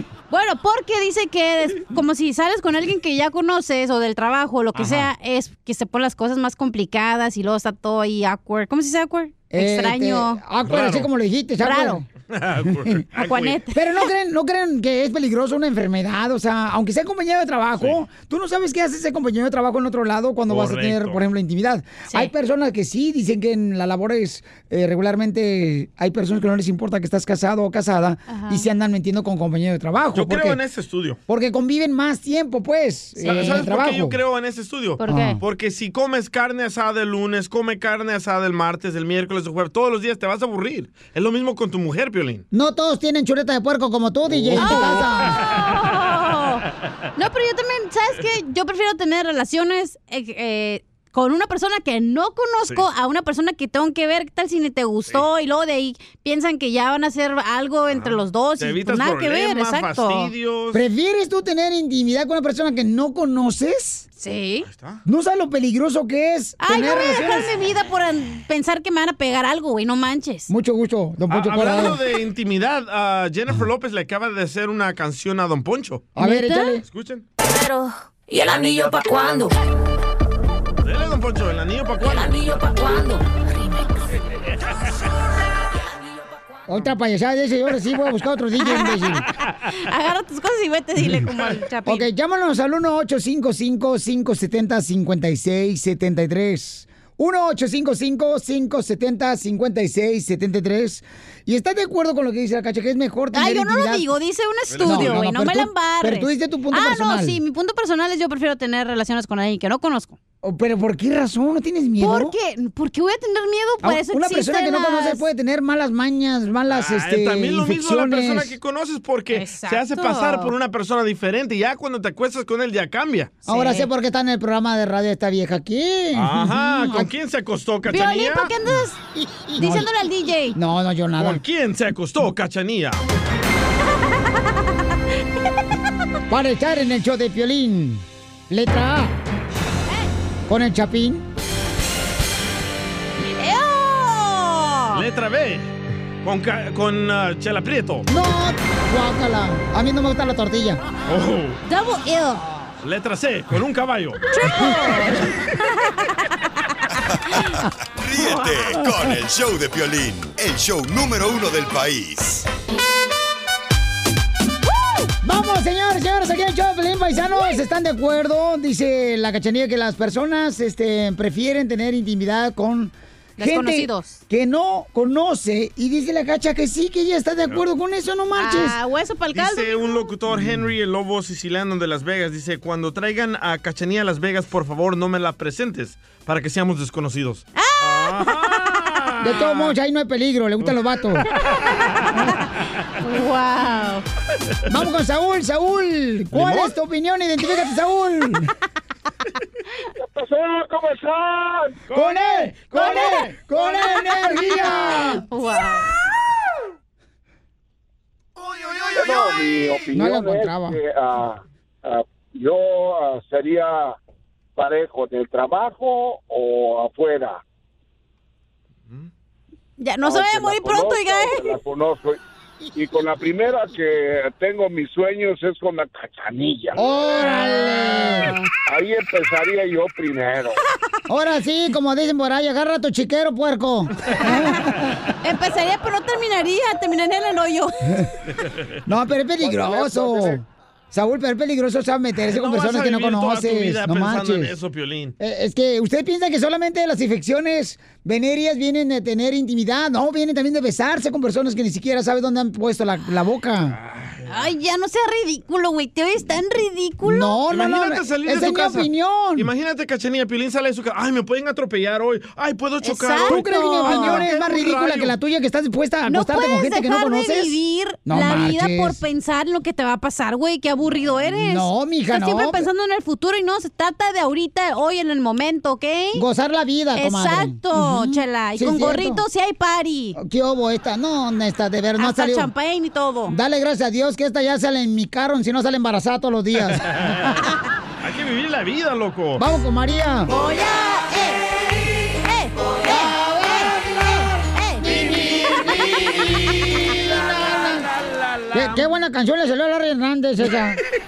Bueno, porque dice que es como si sales con alguien que ya conoces o del trabajo o lo que Ajá. sea, es que se ponen las cosas más complicadas y luego está todo ahí awkward. ¿Cómo se dice awkward? Eh, Extraño. este, awkward, así Raro. como lo dijiste, awkward. Raro. Aquanet. Pero no creen, no creen que es peligroso una enfermedad, o sea, aunque sea compañero de trabajo, tú no sabes qué hace ese compañero de trabajo en otro lado cuando vas a tener, Correcto. por ejemplo, intimidad. Hay personas que sí dicen que en las labores eh, regularmente hay personas que no les importa que estás casado o casada Ajá. y se andan mintiendo con compañero de trabajo. Yo creo porque- en este estudio. Porque conviven más tiempo, pues, eh, ¿Sabes en el por trabajo. qué yo creo en ese estudio? Mm. ¿Por qué? Porque si comes carne asada el lunes, come carne asada el martes, el miércoles, el jueves, todos los días te vas a aburrir. Es lo mismo con tu mujer, Piolín. No todos tienen chuleta de puerco como tú, DJ, en tu Oh. casa. No, pero yo también, ¿sabes qué? Yo prefiero tener relaciones eh, eh, con una persona que no conozco a una persona que tengo que ver qué tal si ni te gustó y luego de ahí piensan que ya van a hacer algo entre los dos Te y evitas pues, nada que ver, problemas, exacto. fastidios. ¿Prefieres tú tener intimidad con una persona que no conoces? Sí. ¿No sabes lo peligroso que es Ay, no tener voy a relaciones? dejar mi vida por an- pensar que me van a pegar algo, güey, no manches. Mucho gusto, don Ah, Poncho hablando Corrado. de intimidad, a Jennifer López le acaba de hacer una canción a Don Poncho. A ver, ¿Neta? échale. Escuchen. ¿Y el anillo pa' cuándo? Dele, Don Poncho, el anillo para cuándo. anillo pa' cuándo? Otra payasada de ese, ahora sí voy a buscar otro DJ, imbécil. Agarra tus cosas y vete, dile como al chapín. Ok, llámanos al 1-855-570-5673. 1-855-570-5673. ¿Y estás de acuerdo con lo que dice la cacha? Que es mejor tener Ay, yo no lo intimidad? digo, dice un estudio, güey, no, pero me tú- la embarres. Pero tú diste tu punto ah, personal. no, sí, mi punto personal es yo prefiero tener relaciones con alguien que no conozco. Oh, ¿Pero por qué razón? ¿No tienes miedo? ¿Por qué? ¿Por qué voy a tener miedo? Por Ah, eso Una existen persona que no las- conoce puede tener malas mañas, malas Ah, este, también lo mismo la persona infecciones. que conoces porque se hace Exacto. pasar por una persona diferente y ya cuando te acuestas con él ya cambia. Ahora sé por qué Mm. está en el programa de radio esta vieja aquí. Ajá, ¿con quién se acostó Violín, Cachanía? ¿por qué andas diciéndole al DJ? No, no, yo nada. ¿Con quién se acostó Cachanía? Para estar en el show de Piolín. Letra A. Con el Chapín. Eh. Letra B. Con, ca- con ah, Chela Prieto. No, guácala. A mí no me gusta la tortilla. Oh. Double ill. Letra C. Con un caballo. Ríete con el show de Piolín, el show número uno del país. Vamos, señores, señores, aquí en el show de Pelín, paisanos, ¿están de acuerdo? Dice la cachanilla que las personas este, prefieren tener intimidad con gente Desconocidos. que no conoce. Y dice la cacha que sí, que ella está de acuerdo con eso, no marches. Ah, hueso para el caldo. Dice un locutor Henry el Lobo Siciliano de Las Vegas. Dice, cuando traigan a Cachanía a Las Vegas, por favor, no me la presentes para que seamos desconocidos. De todos modos, ahí no hay peligro, le gustan los vatos. wow. Vamos con Saúl, Saúl. ¿Cuál ¿Limón? es tu opinión? Identifícate, Saúl. ¿Cómo están? ¡Con él! ¡Con él! ¡Con él, energía! No, mi opinión No no lo encontraba. es que ah, ah, yo ah, sería parejo en el trabajo o afuera. Ya, Oh. no se vaya a morir pronto, oiga, eh. La conozco. Y con la primera que tengo mis sueños es con la cachanilla. Ah. ¡Órale! Ahí empezaría yo primero. Ahora sí, como dicen por ahí, agarra tu chiquero, puerco. Empezaría, pero no terminaría. Terminaría en el hoyo. No, pero es peligroso. Saúl, pero es peligroso, o sea, meterse con vas personas a que no vivir toda tu conoces. vida No pensando en marches. eso, Piolín. Eh, Es que usted piensa que solamente las infecciones venerias vienen de tener intimidad, no, vienen también de besarse con personas que ni siquiera sabe dónde han puesto la, la boca. Ay, ya no sea ridículo, güey. Te oyes tan ridículo. Imagínate salir de tu casa. Imagínate, Cachanía, Piolín sale de su casa. Ay, me pueden atropellar hoy. Ay, puedo chocar hoy. ¿Tú crees que mi Ay, opinión me es más cae un ridícula rayo. que la tuya que estás dispuesta a No acostarte puedes con gente dejar que no de conoces? vivir No la vida marches. por pensar en lo que te va a pasar, güey. Qué aburrido eres. No, mija, Estás siempre no. pensando en el futuro y no, se trata de ahorita, hoy, en el momento, ¿ok? Gozar la vida, comadre. Exacto, Ujú. chela. Y Sí, con es cierto. Oh, gorritos sí hay party. ¿Qué hubo esta? No, esta, de verdad, no ha Hasta salido. champagne y todo. Dale gracias a Dios que esta ya sale en mi carro, si no sale embarazada todos los días. Hay que vivir la vida, loco. Vamos con María. Voy eh, eh, Qué, qué buena canción le salió a Larry Hernández esa.